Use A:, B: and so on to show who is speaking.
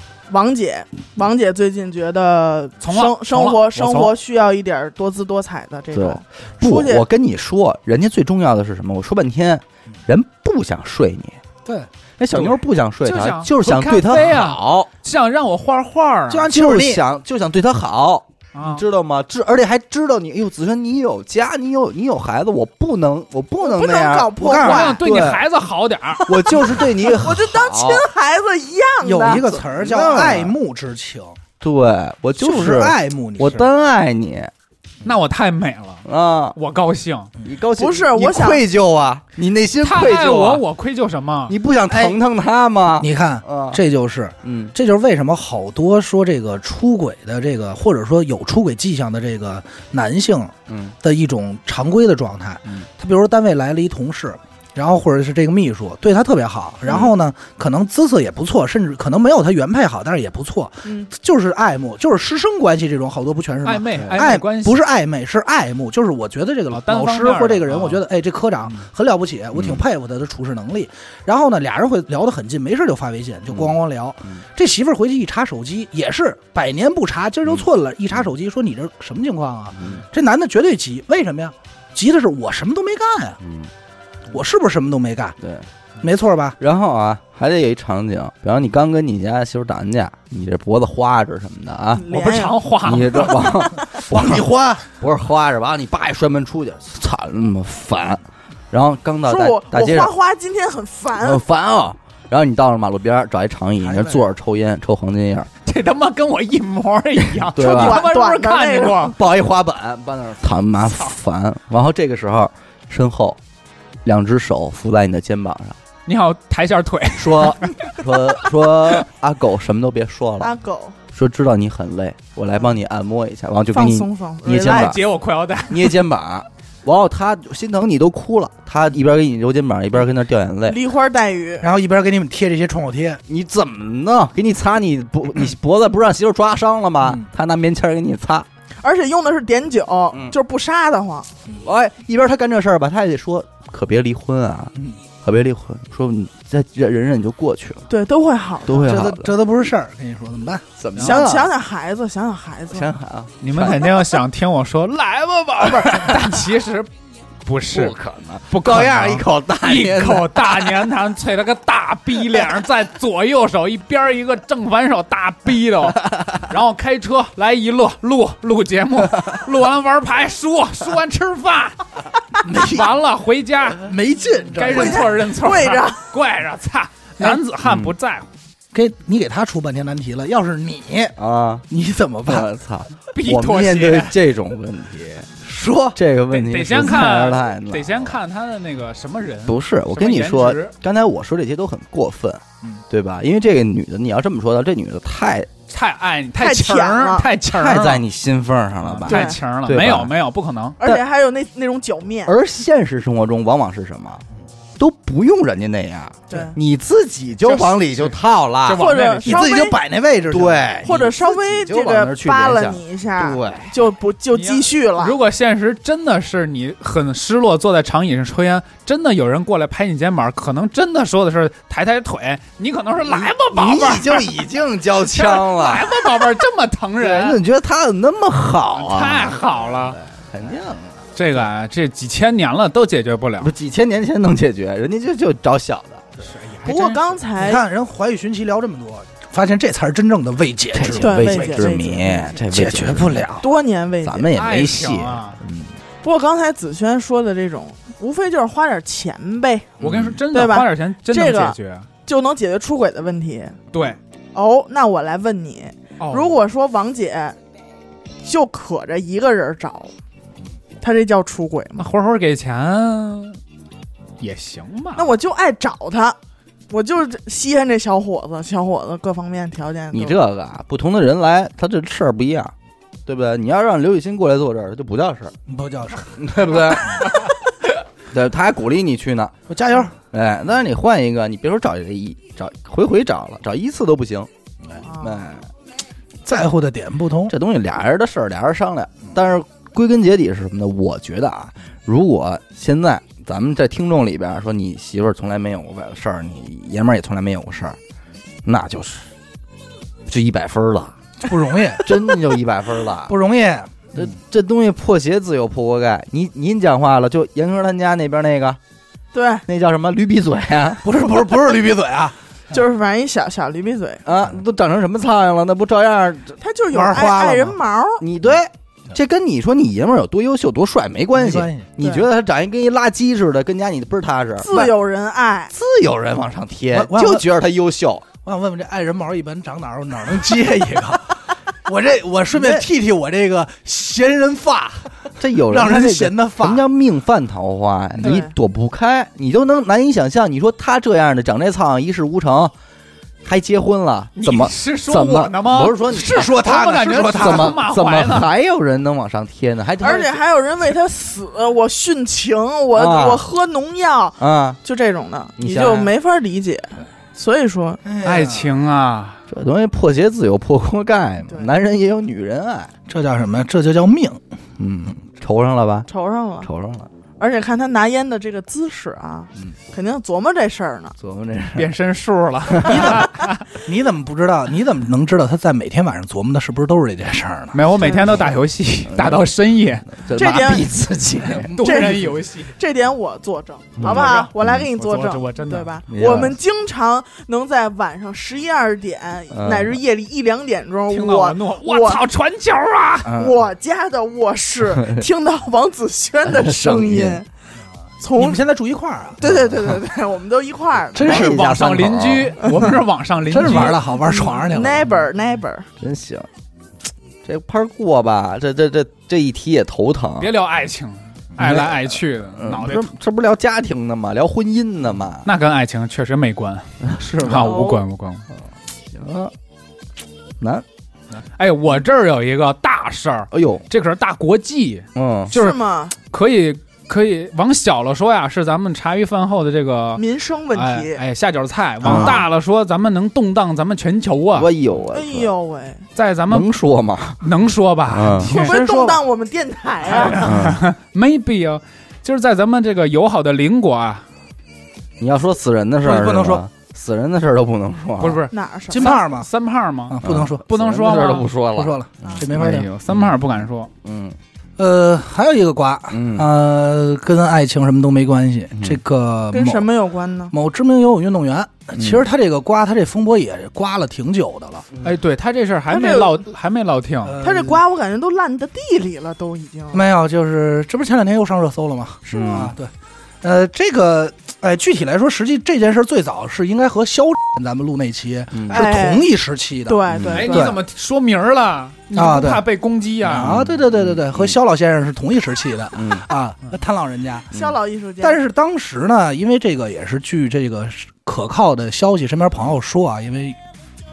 A: 王姐，王姐最近觉得
B: 从了
A: 生生
B: 从了
A: 活
B: 我
A: 生
B: 从
A: 活需要一点多姿多彩的这种，
C: 不
A: 出去，
C: 我跟你说，人家最重要的是什么？我说半天，人不想睡你，
D: 对，
C: 那小妞不想睡
B: 就
C: 他，
B: 想
C: 就是想对他
B: 喝咖啡啊
C: 好，
B: 想让我画画啊
D: 就像
C: 就
D: 就是是
C: 想就想对他好，
B: 啊！
C: 知道吗？知而且还知道你，哎呦，子轩，你有家，你有你有孩子，我不能，我不能
A: 不
C: 那
A: 能
C: 样，
A: 搞破
C: 我告
B: 我
C: 诉
B: 想
A: 坏，
B: 对你
C: 对
B: 孩子好点儿，
C: 我就是对你好，
A: 我就当亲孩子一样的。
D: 有一个词儿叫
C: 那
D: 爱慕之情，
C: 对我
D: 就是爱慕你。
C: 我单爱你
B: 那我太美了，
C: 啊！
B: 我高兴。
C: 你高兴
A: 不是
C: 你
A: 我想
C: 愧疚啊，你内心
B: 他
C: 愧
B: 爱
C: 疚
B: 我，
C: 啊，
B: 我愧疚什么？
C: 你不想疼疼他吗？
D: 你看，
C: 啊，
D: 这就是
C: 嗯
D: 这就是为什么好多说这个出轨的这个，或者说有出轨迹象的这个男性
C: 嗯
D: 的一种常规的状态。
C: 嗯
D: 他比如说单位来了一同事，然后或者是这个秘书对他特别好，然后呢，
C: 嗯
D: 可能姿色也不错，甚至可能没有他原配好，但是也不错，
A: 嗯，
D: 就是爱慕，就是师生关系这种，好多不全是吗
B: 暧昧
C: 对
B: 暧
D: 爱
B: 昧关系
D: 不是暧昧，是爱慕。就是我觉得这个
B: 哦单
D: 老
B: 方
D: 师
B: 面的
D: 或这个人，
B: 啊
D: 我觉得哎，这科长
B: 嗯
D: 很了不起，我挺佩服他的处事能力。然后呢，俩人会聊得很近，没事就发微信，就咣咣聊
C: 嗯。
D: 这媳妇儿回去一查手机，也是百年不查，
B: 嗯
D: 今儿就寸了。一查手机，说你这什么情况啊？
C: 嗯
D: 这男的绝对急，为什么呀？急的是我什么都没干呀，
C: 嗯，
D: 我是不是什么都没干？
C: 对。
D: 没错吧？
C: 然后啊，还得有一场景，比方你刚跟你家媳妇打完架，你这脖子花着什么的啊，
B: 我不是
A: 脸
B: 常画吗
C: 你？这往
D: 王你欢，
C: 不是花着，完了你爸一摔门出去，操那么烦。然后刚到
A: 说
C: 大
A: 我
C: 大街
A: 我
C: 上
A: 花，花今天很烦
C: 很， 烦啊。然后你到了马路边儿找一长椅，
D: 哎
C: 你这坐着抽烟，抽黄金叶儿，
B: 这他妈跟我一模一样，
C: 对
B: 说
C: 吧
B: 你他妈是不是
A: 短短的
B: 看见
A: 那
B: 过？
C: 抱一滑板，搬那儿，操妈烦。然后这个时候，身后两只手扶在你的肩膀上，
B: 你好，抬下 腿，
C: 说说说阿狗什么都别说了，
A: 阿狗
C: 说知道你很累，我来帮你按摩一下，然后就给
A: 放
C: 你
A: 松放松，
C: 捏肩膀
A: relax
B: 解我裤腰带。
C: 捏肩膀，然后他心疼你都哭了，他一边给你揉肩膀，一边跟那儿掉眼泪。
A: 梨花带雨，
D: 然后一边给你们贴这些创口贴，
C: 你怎么弄？给你擦你脖，你脖子不是让媳妇抓伤了吗？
D: 嗯
C: 他拿棉签儿给你擦。
A: 而且用的是碘酒
C: 嗯，
A: 就是不沙的慌。
C: 哎，一边他干这事儿吧，他也得说可别离婚啊，
D: 嗯
C: 可别离婚。说你再忍忍忍就过去了，
A: 对，都会好的。
C: 都会
D: 这
C: 好
D: 都
C: 的。
D: 这都不是事儿，跟你说怎么办？
C: 怎么
A: 想
C: 样啊
A: 想想孩子，想想孩子，
C: 想想啊，
B: 你们肯定想听我说，来吧，宝贝儿。 但其实不是
C: 不，可能，
B: 不
C: 高
B: 高
C: 样儿一口大
B: 一
C: 烟
B: 口大粘痰，啐了个大逼脸，在左右手一边儿一个正反手大逼斗， 然后开车来一乐，录录节 目，录完玩牌，说说完吃 饭，完了回家
D: 没劲，
B: 该认错认错，
A: 跪着
B: 跪着，擦，男子汉不在乎。
D: 给你给他出半天难题了，要是你，
C: 啊！
D: 你怎么办？
C: 我操！
B: 必
C: 我
B: 妥
C: 面对
B: 协。
C: 这种问题，
D: 说
C: 这个问题
B: 得
C: 实
B: 先
C: 在是太
B: 看
C: 难，了
B: 得先。看他的那个什么人。
C: 不是，我
B: 什么
C: 跟你
B: 颜
C: 说
B: 值，
C: 刚才我说这些都很过分
B: 嗯，
C: 对吧？因为这个女的，你要这么说的，这女的太
B: 太爱你，
A: 太
B: 情
A: 舔
B: 儿，
A: 了
B: 太情儿了，
C: 太在你心缝上了吧？
B: 太
A: 对
B: 情儿了。
C: 对吧
B: 没有没有，不可能。
A: 而且还有那那种脚面，
C: 而现实生活中往往是什么，都不用人家那样，
A: 对，
C: 你自己就往里就套
B: 这
C: 了，
B: 往
A: 或
B: 那
A: 者
B: 里
D: 你
B: 去
A: 稍
D: 自己就
A: 微
D: 摆那位置去，
C: 对，
A: 或者稍微
C: 你就
A: 这
C: 往那
A: 个
C: 儿去
A: 扒
C: 联
A: 拉
C: 想
A: 你一下，
C: 对，
A: 就不就
B: 你
A: 继续了。
B: 如果现实真的是你很失落，坐在长椅上抽烟，真的有人过来拍你肩膀，可能真的说的是抬抬腿，你可能说来吧，宝贝
C: 你
B: 儿
C: 已，经已经 交枪了
B: 来，吧，宝贝儿，这么疼
C: 人
B: 人，
C: 家觉得他怎么那么好啊？
B: 太好了。
C: 肯定啊
B: 这个啊，这几千年了都解决不了
C: 不。几千年前能解决，人家就就找小的，
A: 不过
B: 还真是
A: 刚
D: 你
A: 才
D: 看人怀玉寻奇聊这么多，发现这才是真正的慰解之
C: 这
D: 物，
C: 叫
A: 对
C: 未
A: 未
C: 解
A: 解
C: 之
A: 未
C: 谜
A: 解，
C: 这未
D: 解
C: 解
D: 决
C: 之
D: 不
C: 谜，
D: 了。
A: 多年未
C: 咱
A: 见，
C: 们也
B: 爱
C: 没
B: 情
C: 戏。
B: 啊！
C: 嗯，
A: 不过刚才子轩说的这种，无非就是花点钱呗，
B: 我跟你说，
C: 嗯
B: 真的
A: 对吧
B: 花点钱真能
A: 这个
B: 解决。
A: 就能解决出轨的问题。
B: 对，
A: 哦，那我来问你，
B: 哦
A: 如果说王姐就可着一个人找，她这叫出轨
B: 那
A: 吗？
B: 活活给钱也行吧。
A: 那我就爱找她，我就是稀罕这小伙子，小伙子各方面条件都。
C: 你这个啊，不同的人来，他这事儿不一样，对不对？你要让刘雨欣过来坐这儿，就不叫事儿，
D: 不叫事儿，
C: 对不对？ 对，他还鼓励你去呢。
D: 我加油，
C: 哎，但是你换一个，你别说找这一找，回回找了，找一次都不行。
A: 啊，
C: 哎，
D: 在乎的点不同，
C: 这东西俩人的事儿，俩人商量。但是归根结底是什么呢？我觉得啊，如果现在咱们这听众里边说你媳妇儿从来没有过事儿，你爷们儿也从来没有过事儿，那就是就一百分儿了，
D: 不容易，
C: 真的就一百分儿 了
D: 不。容易。
C: 这这东西破鞋自有破锅盖。您您讲话了，就严哥他们家那边那个
A: 对，
C: 那叫什么驴鼻嘴啊
D: 不是不是不是驴鼻嘴啊，
A: 就是反正一小小驴鼻嘴，
C: 啊，都长成什么苍蝇了？那不照样儿？
A: 她就有
D: 玩
A: 爱
D: 花了吗
A: 爱人毛，
C: 你对，这跟你说你爷们儿有多优秀多帅没关系
D: 没。关系
C: 你觉得他长一跟一垃圾似的，跟家你倍儿踏实，
A: 自有人爱。
C: 自有人往上贴
D: 我，我
C: 就觉得他优秀。
D: 我想问问这爱人毛一般长哪儿，我哪儿能接一个？我这我顺便剃剃我这个闲人发，
C: 这有人
D: 让人
C: 这个
D: 闲得发
C: 什么叫命犯桃花呀？
A: 对
C: 你躲不开，你都能难以想象。你说他这样的长这苍蝇，一事无成，还结婚了，
B: 你
C: 怎么
B: 是说
C: 怎么
B: 我呢吗？
C: 不是说你
D: 是说他呢
B: 我怎么感
D: 是
B: 觉
D: 说他
C: 怎
D: 呢
C: 么
B: 骂
C: 怎么
B: 坏了
C: 还有人能往上贴呢？还
A: 而且还有人为他死，我殉情，我、
C: 啊
A: 我喝农药，
C: 啊，
A: 就这种的，
C: 你
A: 你
C: 想想
A: 就没法理解。所以说，
D: 哎呀
B: 爱，情啊，
C: 这东西破鞋自有破锅盖嘛
A: 对，
C: 男人也有女人爱，
D: 这叫什么呀？这就叫命。
C: 嗯，愁上了吧？
A: 愁上了，
C: 愁上了，
A: 而且看他拿烟的这个姿势啊，
C: 嗯
A: 肯定琢磨这事儿呢。
C: 琢磨这事。
B: 变身术了。
D: 你怎么不知道？你怎么能知道他在每天晚上琢磨的是不是都是这件事儿呢？
B: 没有，我每天都打游戏，打到深夜，
C: 这麻
A: 这点
C: 痹自己，
B: 多人游戏。
A: 这点我作证，
C: 嗯
A: 好不好？
C: 作证
A: 我来给你作
B: 我作
A: 证，
B: 我真的
A: 对吧
C: 你？要
A: 我们经常能在晚上十一二点，
C: 嗯
A: 乃至夜里一两点钟，
B: 听到我
A: 我
B: 诺，
A: 我
B: 我操，传球啊！
C: 嗯
A: 我家的卧 室听到王子轩的声
C: 声
A: 音
C: 音，
D: 你
A: 从
D: 们现在住一块儿啊？
A: 对对对对对，我们都一块儿的。
C: 真是一家
B: 网
C: 三
B: 上
C: 口啊
B: 邻 居，我们是网上邻居，
D: 真是玩的好，玩床上
A: 嗯
D: 去了。
A: neighbor neighbor，
C: 真行，这拍过吧？这这这这一题也头疼。
B: 别聊爱情，爱来爱去的，
C: 嗯
B: 脑袋
C: 这这不聊家庭的吗？聊婚姻的 吗？
B: 那跟爱情确实没关，
C: 是
B: 啊，无关无关。
C: 行，难。
B: 哎，我这儿有一个大事儿，
C: 哎呦，
B: 这可是大国际，
C: 嗯，
B: 就是是
A: 吗？
B: 可以可以往小了说呀，是咱们茶余饭后的这个
A: 民生问题。
B: 哎哎下酒菜；
C: 啊
B: 往大了说，咱们能动荡咱们全球啊，
C: 哎呦，我
A: 哎
C: 操，
A: 呦喂，
B: 在咱们
C: 能说吗？
B: 能说哎吧
C: 嗯？
A: 会
B: 确
A: 不
B: 实
A: 会动荡我们电台啊？
C: 嗯，
B: maybe 啊，就是在咱们这个友好的邻国啊，
C: 你要说死人的事儿，
D: 不能说，
C: 死人的事儿都不能说啊，
B: 不是不是
A: 哪儿什
D: 金
A: 么？
D: 胖吗？
B: 三胖吗？
D: 啊，不能说，
B: 不能说
C: 死人的事儿
B: 吗
C: 都不说
D: 不
C: 了，
D: 说了，这没法
B: 哎
D: 聊。
B: 呦，三胖不敢说，
C: 嗯
D: 呃，还有一个瓜，
C: 嗯
D: 呃，跟爱情什么都没关系
C: 嗯。
D: 这个
A: 跟
D: 呃某
A: 什么有关呢？
D: 某知名游泳运动员，其实他这个瓜，他这风波也刮了挺久的了。
B: 哎，对他这事儿还没
A: 他这
B: 落，还没落听。
D: 呃
A: 他这瓜我感觉都烂到地里了，都已经
D: 没有，就是这不是前两天又上热搜了吗？
A: 是
C: 嗯
A: 吗？
D: 啊，对，呃，这个哎，具体来说，实际这件事儿最早是应该和肖咱们录那期
C: 嗯
D: 是同一时期的，
A: 哎对
B: 哎，
A: 对
B: 你
A: 对，
B: 怎么说名儿了？你
D: 啊
B: 不
D: 对
B: 怕被攻击呀？
D: 啊，对对对对对，和肖老先生是同一时期的
C: 嗯
D: 啊，那谭老人家。
A: 肖老艺术家，
D: 但是当时呢，因为这个也是据这个可靠的消息，身边朋友说啊，因为